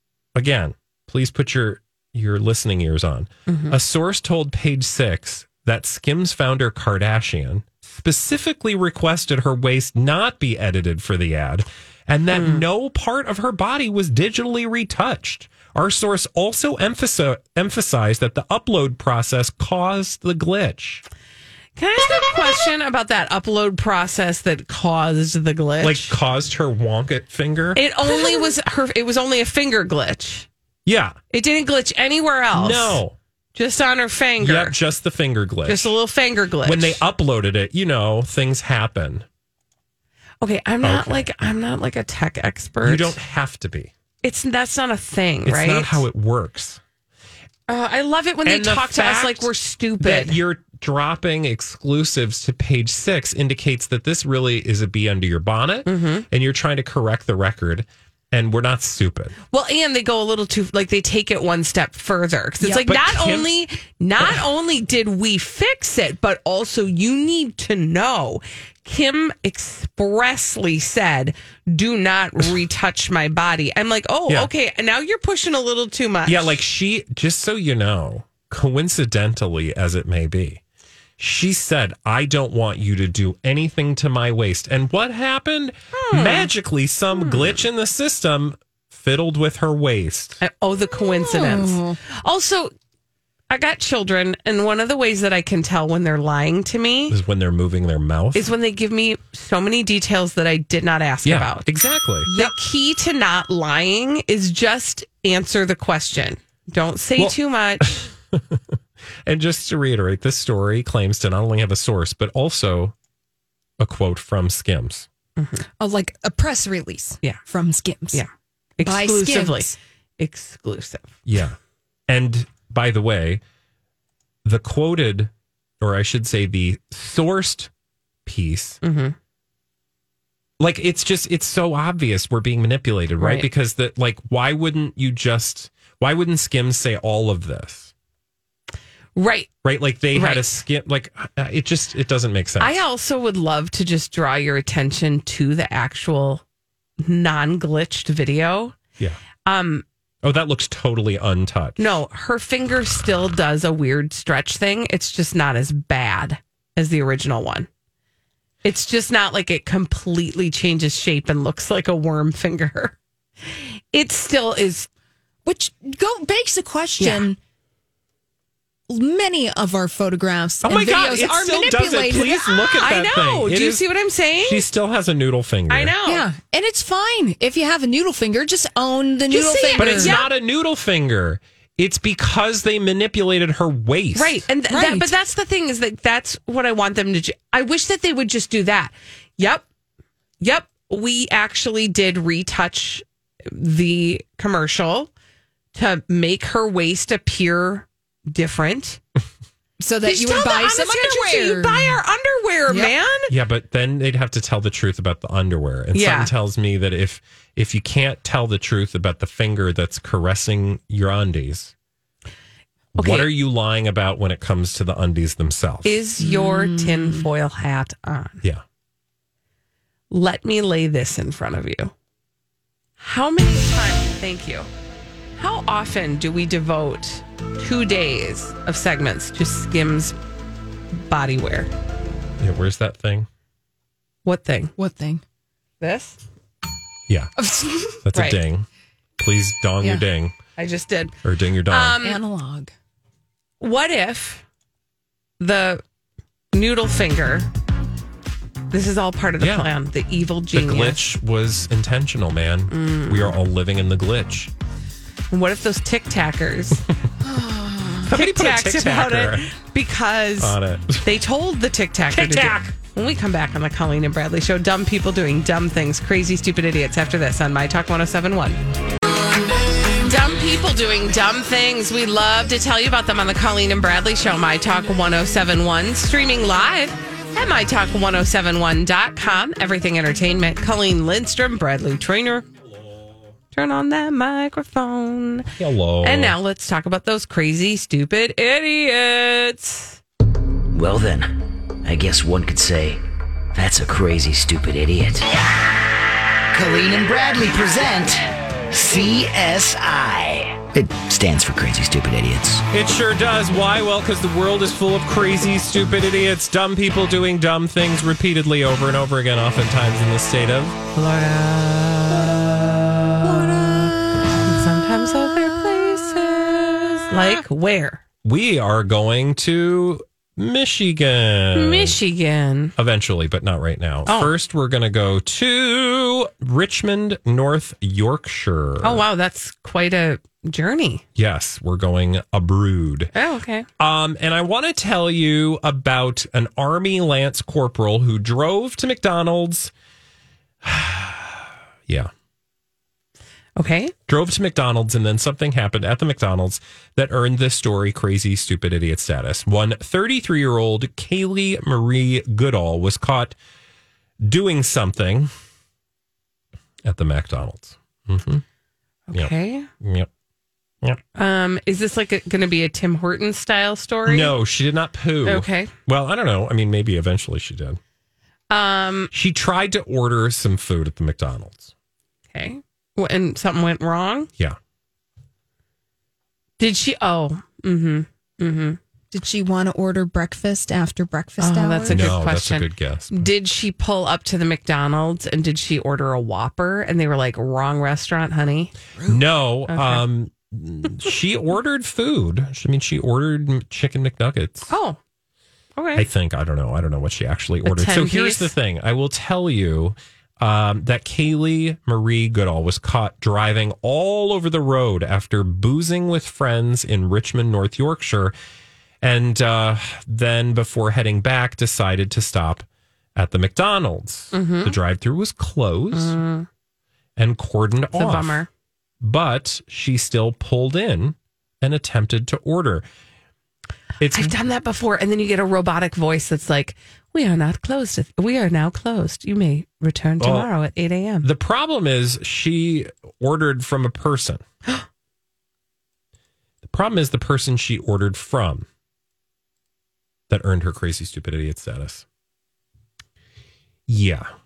again, please put your your listening ears on. Mm-hmm. A source told Page Six that Skims founder Kardashian specifically requested her waist not be edited for the ad, and that Hmm. no part of her body was digitally retouched. Our source also emphasi- emphasized that the upload process caused the glitch. Can I ask a question about that upload process that caused the glitch? Like caused her wonket finger. it only was her. It was only a finger glitch. yeah. It didn't glitch anywhere else. No. just on her finger. Yep, just the finger glitch. just a little finger glitch. when they uploaded it, you know, things happen. okay, I'm not Okay. like I'm not like a tech expert. You don't have to be. It's that's not a thing, It's right? not how it works. Uh, I love it when they And the talk to us fact like we're stupid. That you're dropping exclusives to page six indicates that this really is a bee under your bonnet Mm-hmm. and you're trying to correct the record. And we're not stupid. Well, and they go a little too like they take it one step further because it's like But not Kim- only not only did we fix it, but also you need to know. Kim expressly said, "Do not retouch my body." I'm like, oh, Yeah. okay. Now you're pushing a little too much. Yeah, like she, just so you know, coincidentally as it may be, she said, I don't want you to do anything to my waist. And what happened? Hmm. Magically, some glitch in the system fiddled with her waist. I- Oh, the coincidence. Oh. Also, I got children, and one of the ways that I can tell when they're lying to me Is when they're moving their mouth. is when they give me so many details that I did not ask yeah, about. exactly. The key to not lying is just answer the question. Don't say Well- too much. And just to reiterate, this story claims to not only have a source, but also a quote from Skims. Oh, like a press release. Yeah. From Skims. Yeah. By Exclusively. Skims. Exclusive. Yeah. And by the way, the quoted, or I should say, the sourced piece, like it's just, it's so obvious we're being manipulated, right? Right. Because that, like, why wouldn't you just. Why wouldn't Skims say all of this? Right. Right? Like they had a Right. skim. Like uh, it just it doesn't make sense. I also would love to just draw your attention to the actual non glitched video. yeah. Um, Oh, that looks totally untouched. no, her finger still does a weird stretch thing. It's just not as bad as the original one. It's just not like it completely changes shape and looks like a worm finger. It still is Which go begs the question. Many of our photographs Oh and my god! videos It are still does it. manipulated. Please look at I that know. thing. It Do you is- see what I'm saying? She still has a noodle finger. I know. Yeah, and it's fine if you have a noodle finger. Just own the noodle Just say it. finger. But it's Yeah. not a noodle finger. It's because they manipulated her waist. Right. And th- Right. That, but that's the thing is that that's what I want them to do. I wish that they would just do that. Yep. Yep. We actually did retouch the commercial to make her waist appear different. so that you would Tell the buy honest some truth, underwear. You buy our underwear, Yep. man. Yeah, but then they'd have to tell the truth about the underwear. And Yeah. something tells me that if if you can't tell the truth about the finger that's caressing your undies, what Okay. are you lying about when it comes to the undies themselves? Is your Mm. tinfoil hat on? yeah. let me lay this in front of you. How many times, thank you. How often do we devote two days of segments to Skim's body wear? Yeah, where's that thing? What thing? what thing? This? Yeah. That's Oh, Right. a ding. Please dong your Yeah. ding I just did. or ding your dong. Um, Analog. what if the noodle finger, this is all part of the Yeah. plan, the evil the genius. glitch was intentional, man. Mm. We are all living in the glitch. And what if those tic tackers Somebody tic put a tacs about it tic-tacker because on it. They told the Tic Tac. Tic Tac. When we come back on the Colleen and Bradley show, dumb people doing dumb things, crazy, stupid idiots after this on My Talk 1071. Dumb people doing dumb things. We love to tell you about them on the Colleen and Bradley show, My Talk 1071, streaming live at MyTalk1071.com. Everything Entertainment. Colleen Lindstrom, Bradley Trainer. Turn on that microphone. Hello. And now let's talk about those crazy, stupid idiots. Well, then, I guess one could say that's a crazy, stupid idiot. Colleen and Bradley present CSI. It stands for Crazy, Stupid Idiots. It sure does. Why? Well, because the world is full of crazy, stupid idiots, dumb people doing dumb things repeatedly over and over again, oftentimes in the state of. And sometimes other places. Like where? We are going to Michigan. Michigan. Eventually, but not right now. Oh. First, we're going to go to Richmond, North Yorkshire. Oh wow, that's quite a journey. Yes, we're going abroad. Oh, okay. Um, and I want to tell you about an Army Lance Corporal who drove to McDonald's. yeah. Okay. drove to McDonald's, and then something happened at the McDonald's that earned this story crazy, stupid idiot status. One 33 year old Kaylee Marie Goodall was caught doing something at the McDonald's. Yep. Okay. Yep. Yep. Um, is this like going to be a Tim Horton style story? No, she did not poo. Okay. Well, I don't know. I mean, maybe eventually she did. Um. She tried to order some food at the McDonald's. Okay. Wh- And something went wrong. Yeah. Did she? Oh. Mm-hmm. Mm-hmm. Did she want to order breakfast after breakfast Oh, hour? that's a good no, that's a question. good guess. Did she pull up to the McDonald's and did she order a Whopper? And they were like, "Wrong restaurant, honey." No. Um, she ordered food. I mean, she ordered chicken McNuggets. Oh. Okay. I think I don't know. I don't know what she actually ordered. 10 So here's piece? the thing. I will tell you um, that Kaylee Marie Goodall was caught driving all over the road after boozing with friends in Richmond, North Yorkshire, and uh, then before heading back, decided to stop at the McDonald's. Mm-hmm. The drive-through was closed and cordoned It's a off bummer. but she still pulled in and attempted to order. It's I've done that before, and then you get a robotic voice that's like, "We are not closed. We are now closed. You may return Well- tomorrow at eight a.m." the problem is she ordered from a person. Problem is the person she ordered from that earned her crazy stupid idiot status. Yeah.